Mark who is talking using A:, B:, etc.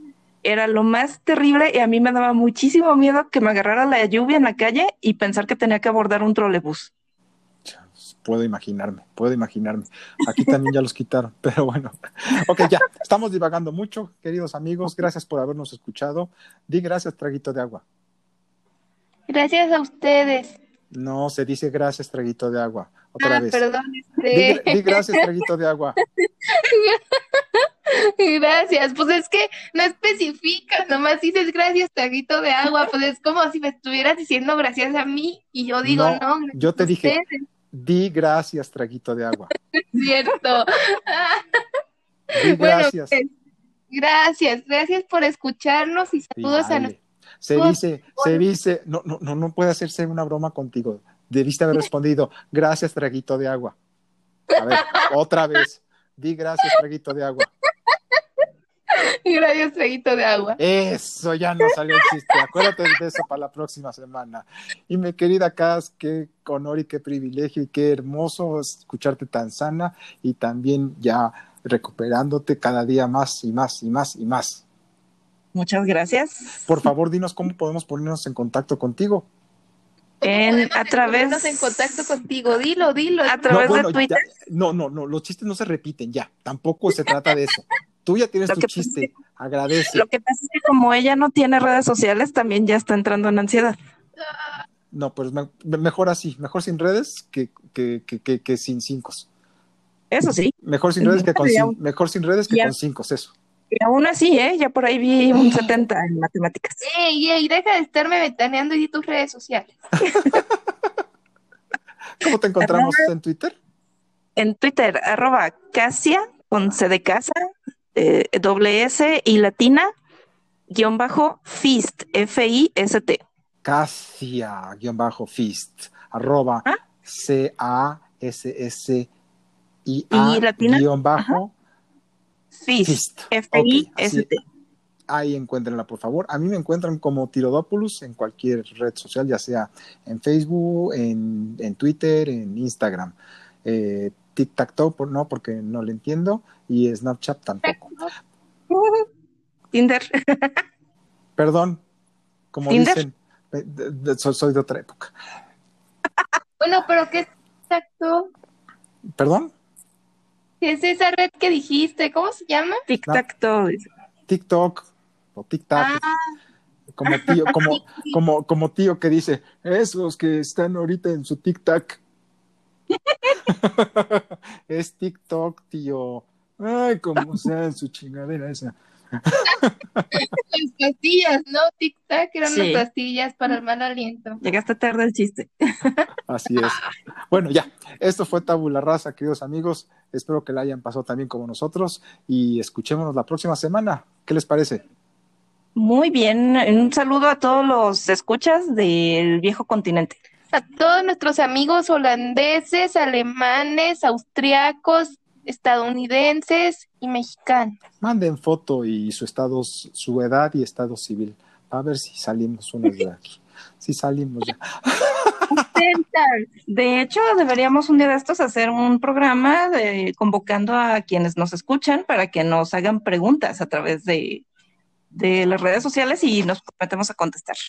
A: Era lo más terrible y a mí me daba muchísimo miedo que me agarrara la lluvia en la calle y pensar que tenía que abordar un trolebús.
B: Puedo imaginarme, puedo imaginarme. Aquí también ya los quitaron, pero bueno. Ok, ya, estamos divagando mucho, queridos amigos. Gracias por habernos escuchado. Di gracias, traguito de agua.
C: Gracias a ustedes.
B: No, se dice gracias, traguito de agua. Otra
C: Ah,
B: vez.
C: perdón,
B: Di,
C: este,
B: di gracias, traguito de agua.
C: gracias. Pues es que no especificas, nomás dices gracias, traguito de agua. Pues es como si me estuvieras diciendo gracias a mí y yo digo
B: No,
C: no,
B: yo te dije-
C: ustedes.
B: Di gracias, traguito de agua.
C: Es cierto.
B: Di
C: Bueno,
B: gracias.
C: pues, gracias, gracias por escucharnos y
B: Sí,
C: saludos a
B: dale. Se dice, se dice, no, no, no, no puede hacerse una broma contigo. Debiste haber respondido, gracias, traguito de agua. A ver, otra vez. Di gracias, traguito de agua.
C: Gracias, traguito de agua.
B: Eso ya no salió el chiste. Acuérdate de eso para la próxima semana. Y mi querida Cas, qué honor y qué privilegio y qué hermoso escucharte tan sana y también ya recuperándote cada día más y más y más y más.
A: Muchas gracias.
B: Por favor, dinos cómo podemos ponernos en contacto contigo.
A: En- a través-
C: ponernos en contacto contigo. Dilo, dilo.
A: A través
B: bueno,
A: de Twitter.
B: ya- no, no, no, los chistes no se repiten ya. Tampoco se trata de eso. Tú ya tienes
A: Lo
B: tu
A: que pasa es
B: chiste. Agradece.
A: Lo que pasa es que como ella no tiene redes sociales, también ya está entrando en ansiedad.
B: No, pues me- mejor así. Mejor sin redes que, que, que, que, que sin cinco.
A: Eso sí.
B: Mejor sin redes que con
A: Ya-
B: mejor sin redes que
A: ya-
B: con cinco, eso.
A: Y aún así, ¿eh? Ya por ahí vi un 70 en matemáticas.
C: Ey, ey, deja de estarme ventaneando y di tus redes sociales.
B: ¿Cómo te encontramos en Twitter?
A: En Twitter, arroba Casia, con C de casa, eh, doble S y latina, guion bajo, Fist, F-I-S-T.
B: Casia, guion bajo, fist, arroba,
A: ¿Ah?
B: C-A-S-S, y a
A: latina,
B: guion bajo
A: Fist.
B: Fist.
A: F-I-S-T.
B: ahí encuéntrenla por favor. A mí me encuentran como Tirodopoulos en cualquier red social, ya sea en Facebook, en, en Twitter, en Instagram. Eh, TikTok por, no, porque no le entiendo, y Snapchat tampoco.
A: Tinder.
B: Perdón, como
A: ¿Tinder?
B: dicen, de- de- soy, soy de otra época.
C: Bueno, pero ¿qué es exacto?
B: ¿Perdón?
C: ¿Qué es esa red que dijiste? ¿Cómo se llama?
A: Tic-tac-toe.
B: TikTok o TikTok.
C: Ah.
B: Como tío, como, como, como tío que dice, esos que están ahorita en su TikTok. es TikTok, tío. Ay, como sea en su chingadera esa.
C: Las pastillas, ¿no? Tic-tac eran
A: Sí.
C: las pastillas para el mal aliento.
A: Llegaste tarde el chiste.
B: Así es. Bueno, ya, esto fue Tabula Rasa, queridos amigos. Espero que la hayan pasado también como nosotros y escuchémonos la próxima semana. ¿Qué les parece?
A: Muy bien. Un saludo a todos los escuchas del viejo continente.
C: A todos nuestros amigos holandeses, alemanes, austriacos, estadounidenses y mexicanos.
B: Manden foto y su estado, su edad y estado civil. A ver si salimos unos de aquí. Si salimos ya.
A: De hecho, deberíamos un día de estos hacer un programa de, convocando a quienes nos escuchan para que nos hagan preguntas a través de, de las redes sociales y nos comprometemos a contestar.